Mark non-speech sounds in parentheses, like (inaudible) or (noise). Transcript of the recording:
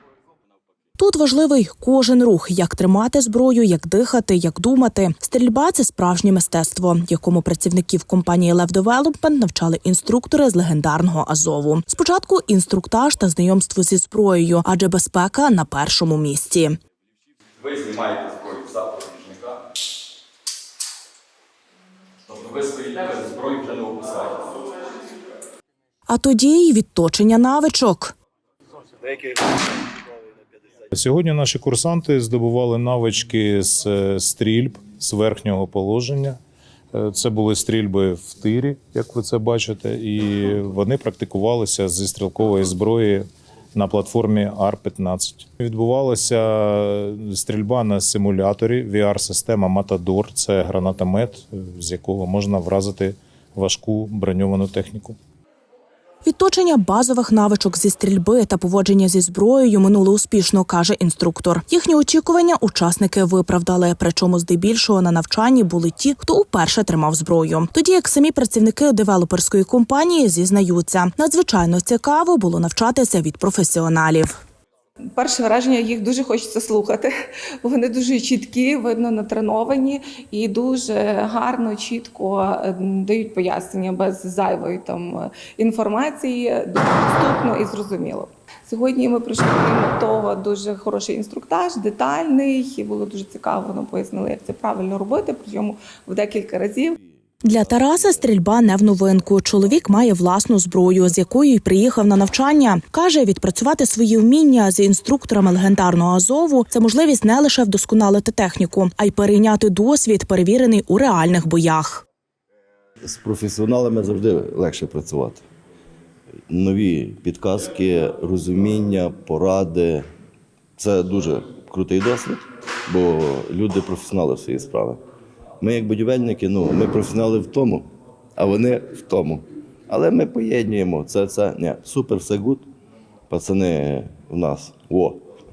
Тут важливий кожен рух, як тримати зброю, як дихати, як думати. Стрільба це справжнє мистецтво, якому працівників компанії Lev Development навчали інструктори з легендарного Азову. Спочатку інструктаж та знайомство зі зброєю, адже безпека на першому місці. Ви знімаєте зброю запобіжника. Тобто ви стоїте, ви зброю вже не опускаєте. А тоді й відточення навичок. Сьогодні наші курсанти здобували навички з е, стрільб з верхнього положення. Е, Це були стрільби в тирі, як ви це бачите, і вони практикувалися зі стрілкової зброї на платформі AR-15. Відбувалася стрільба на симуляторі VR-система Matador. Це гранатомет, е, з якого можна вразити важку броньовану техніку. Відточення базових навичок зі стрільби та поводження зі зброєю минуло успішно, каже інструктор. Їхні очікування учасники виправдали. Причому здебільшого на навчанні були ті, хто уперше тримав зброю. Тоді як самі працівники девелоперської компанії зізнаються, надзвичайно цікаво було навчатися від професіоналів. Перше враження їх дуже хочеться слухати. (laughs) Вони дуже чіткі, видно натреновані і дуже гарно, чітко е, дають пояснення без зайвої там е, інформації, дуже доступно і зрозуміло. Сьогодні ми пройшли крім того дуже хороший інструктаж, детальний, і було дуже цікаво. Нам пояснили, як це правильно робити, причому в декілька разів. Для Тараса стрільба не в новинку. Чоловік має власну зброю, з якою й приїхав на навчання. каже, відпрацювати свої вміння з інструкторами легендарного Азову це можливість не лише вдосконалити техніку, а й перейняти досвід, перевірений у реальних боях. З професіоналами завжди легше працювати. Нові підказки, розуміння, поради це дуже крутий досвід, бо люди професіонали в своїй справи. Ми, як будівельники, ну, ми професіонали в тому, а вони в тому. Але ми поєднуємо це, це. не супер, все гуд. Пацани в нас. Во.